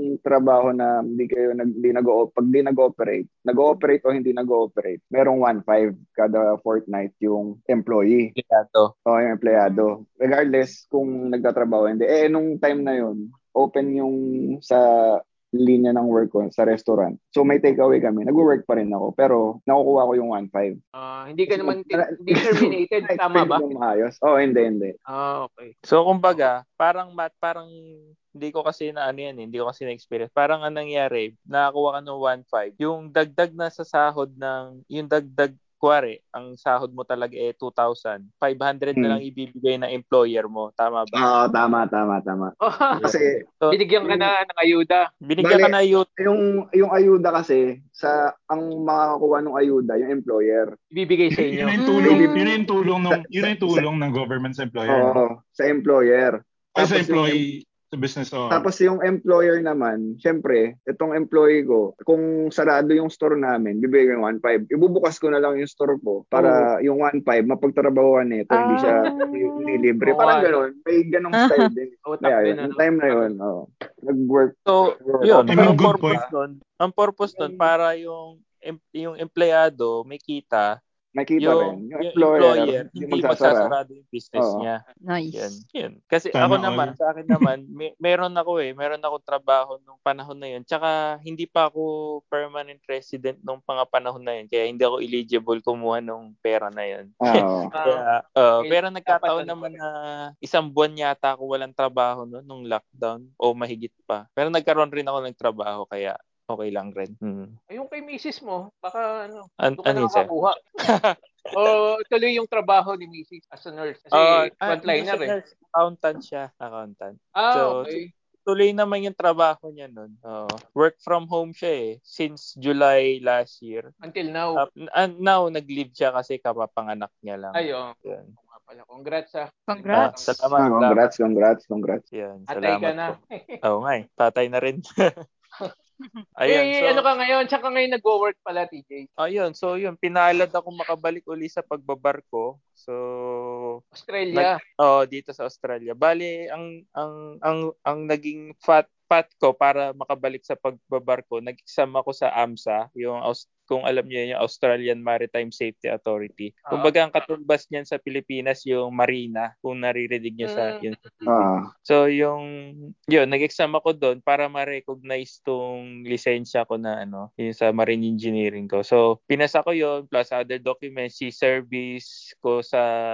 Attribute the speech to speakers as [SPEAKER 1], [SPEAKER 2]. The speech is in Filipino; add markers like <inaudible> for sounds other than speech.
[SPEAKER 1] trabaho na hindi kayo nag, di nag pag di nag-ooperate, nag-ooperate o hindi nag-ooperate, merong 1.5 kada fortnight yung employee
[SPEAKER 2] to.
[SPEAKER 1] o yung empleyado. Regardless kung nagtatrabaho o hindi. Eh, nung time na yun, open yung sa linya ng work ko sa restaurant. So may takeaway kami. Nag-work pa rin ako pero nakukuha ko yung 1.5.
[SPEAKER 3] Ah, hindi ka naman, hindi
[SPEAKER 1] <laughs>
[SPEAKER 3] terminated. Tama ba?
[SPEAKER 1] Maayos. Oh, hindi, hindi.
[SPEAKER 3] Ah, okay. <laughs>
[SPEAKER 2] So, kumbaga, parang Matt, parang hindi ko kasi na ano yan, eh, hindi ko kasi na-experience. Parang anong nangyari, nakakuha ka ng 1.5. Yung dagdag na sa sahod ng, yung dagdag, kuwari, ang sahod mo talaga eh 2,000. 500 na
[SPEAKER 1] Hmm.
[SPEAKER 2] lang ibibigay ng employer mo. Tama ba?
[SPEAKER 1] Oo, tama, tama, tama. Kasi
[SPEAKER 2] So,
[SPEAKER 3] Binigyan ka na ng ayuda.
[SPEAKER 2] binigyan
[SPEAKER 1] Bale-
[SPEAKER 2] ka na yun.
[SPEAKER 1] yung yung ayuda kasi sa ang makakakuha ng ayuda yung employer.
[SPEAKER 3] Ibibigay sa
[SPEAKER 4] Yun
[SPEAKER 3] inyo.
[SPEAKER 4] na yung tulong,
[SPEAKER 5] Mm.
[SPEAKER 4] yun na yung tulong ng,
[SPEAKER 1] Sa-
[SPEAKER 4] yun na yung tulong ng government sa employer.
[SPEAKER 1] Oo, sa employer.
[SPEAKER 4] Ay, sa
[SPEAKER 1] Tapos yung-
[SPEAKER 4] employee, sa Sa business owner.
[SPEAKER 1] Tapos yung employer naman, syempre, itong employee ko, kung sarado yung store namin, bibigay ko yung 1.5. Ibubukas ko na lang yung store ko
[SPEAKER 2] Oh.
[SPEAKER 1] para yung 1.5 mapagtrabahuan nito, eh, hindi siya
[SPEAKER 5] Ah.
[SPEAKER 1] hindi libre.
[SPEAKER 3] Oo,
[SPEAKER 2] Oh,
[SPEAKER 1] Parang
[SPEAKER 3] ano.
[SPEAKER 1] gano'n. May ganong style din.
[SPEAKER 3] Utak
[SPEAKER 1] Kaya
[SPEAKER 3] din,
[SPEAKER 1] yun,
[SPEAKER 3] ano?
[SPEAKER 1] yung time na yun, oo. nag-work.
[SPEAKER 2] So,
[SPEAKER 1] Work.
[SPEAKER 2] Oh, yun.
[SPEAKER 4] I mean,
[SPEAKER 2] ang
[SPEAKER 4] good
[SPEAKER 2] purpose
[SPEAKER 4] point.
[SPEAKER 2] nun, ang purpose nun, para yung em- yung empleyado may kita,
[SPEAKER 1] Nakita
[SPEAKER 2] yung,
[SPEAKER 1] rin.
[SPEAKER 2] yung employer, hindi magsasarado yung business
[SPEAKER 1] Oo.
[SPEAKER 2] niya. Yun,
[SPEAKER 5] Nice.
[SPEAKER 2] yun. Kasi
[SPEAKER 4] Tama
[SPEAKER 2] ako
[SPEAKER 4] all.
[SPEAKER 2] naman, sa akin naman, may, meron ako eh, meron akong trabaho nung panahon na yun. Tsaka hindi pa ako permanent resident nung mga panahon na yun. Kaya hindi ako eligible kumuha nung pera na yun.
[SPEAKER 1] Ah,
[SPEAKER 2] <laughs>
[SPEAKER 1] Oo.
[SPEAKER 2] Kaya, uh,
[SPEAKER 3] Ah, Okay,
[SPEAKER 2] pero nagkataon
[SPEAKER 3] dapat ano
[SPEAKER 2] naman
[SPEAKER 3] pa rin.
[SPEAKER 2] na isang buwan yata ako walang trabaho no, nung lockdown o mahigit pa. Pero nagkaroon rin ako ng trabaho kaya okay lang rin. Hmm.
[SPEAKER 3] Ayun Ah, kay misis mo, baka ano,
[SPEAKER 2] An-
[SPEAKER 3] doon ka
[SPEAKER 2] ano yun, sir? <laughs>
[SPEAKER 3] nakakakuha. o tuloy yung trabaho ni misis as a nurse. Kasi
[SPEAKER 2] Ah, ah,
[SPEAKER 3] frontliner
[SPEAKER 2] hindi
[SPEAKER 3] eh.
[SPEAKER 2] siya nurse, Accountant siya. Accountant.
[SPEAKER 3] Ah,
[SPEAKER 2] So,
[SPEAKER 3] okay.
[SPEAKER 2] Tuloy naman yung trabaho niya nun. Oo. work from home siya eh. Since July last year.
[SPEAKER 3] Until now.
[SPEAKER 2] Tap- ah, now, nag-leave siya kasi kapapanganak niya lang.
[SPEAKER 3] Ayun.
[SPEAKER 2] Yun.
[SPEAKER 3] Oo nga pala. Congrats sa
[SPEAKER 2] Ah,
[SPEAKER 5] Congrats.
[SPEAKER 1] Ah,
[SPEAKER 2] salamat. salamat.
[SPEAKER 1] congrats, congrats, congrats.
[SPEAKER 2] Yun,
[SPEAKER 3] Atay ka
[SPEAKER 2] salamat
[SPEAKER 3] na.
[SPEAKER 2] po. Oo nga eh. Patay na
[SPEAKER 3] <laughs>
[SPEAKER 2] rin. Ayun,
[SPEAKER 3] eh,
[SPEAKER 2] so,
[SPEAKER 3] ano ka ngayon? Tsaka ka ngayon nag-work pala, TJ.
[SPEAKER 2] ayun, so yun, pinalad ako makabalik uli sa pagbabar ko. So,
[SPEAKER 3] Australia.
[SPEAKER 2] oh, dito sa Australia. Bali, ang ang ang ang naging fat pat ko para makabalik sa pagbabar ko, nag-exam ako sa AMSA, yung Aus- kung alam niyo yun, yung Australian Maritime Safety Authority.
[SPEAKER 3] Ah.
[SPEAKER 2] Kumbaga ang katumbas niyan sa Pilipinas yung Marina, kung naririnig niyo sa
[SPEAKER 3] Mm.
[SPEAKER 2] yun.
[SPEAKER 1] Ah,
[SPEAKER 2] So yung yun, nag-exam ako doon para ma-recognize tong lisensya ko na ano, yung sa marine engineering ko. So pinasa ko yon plus other documents, si service ko sa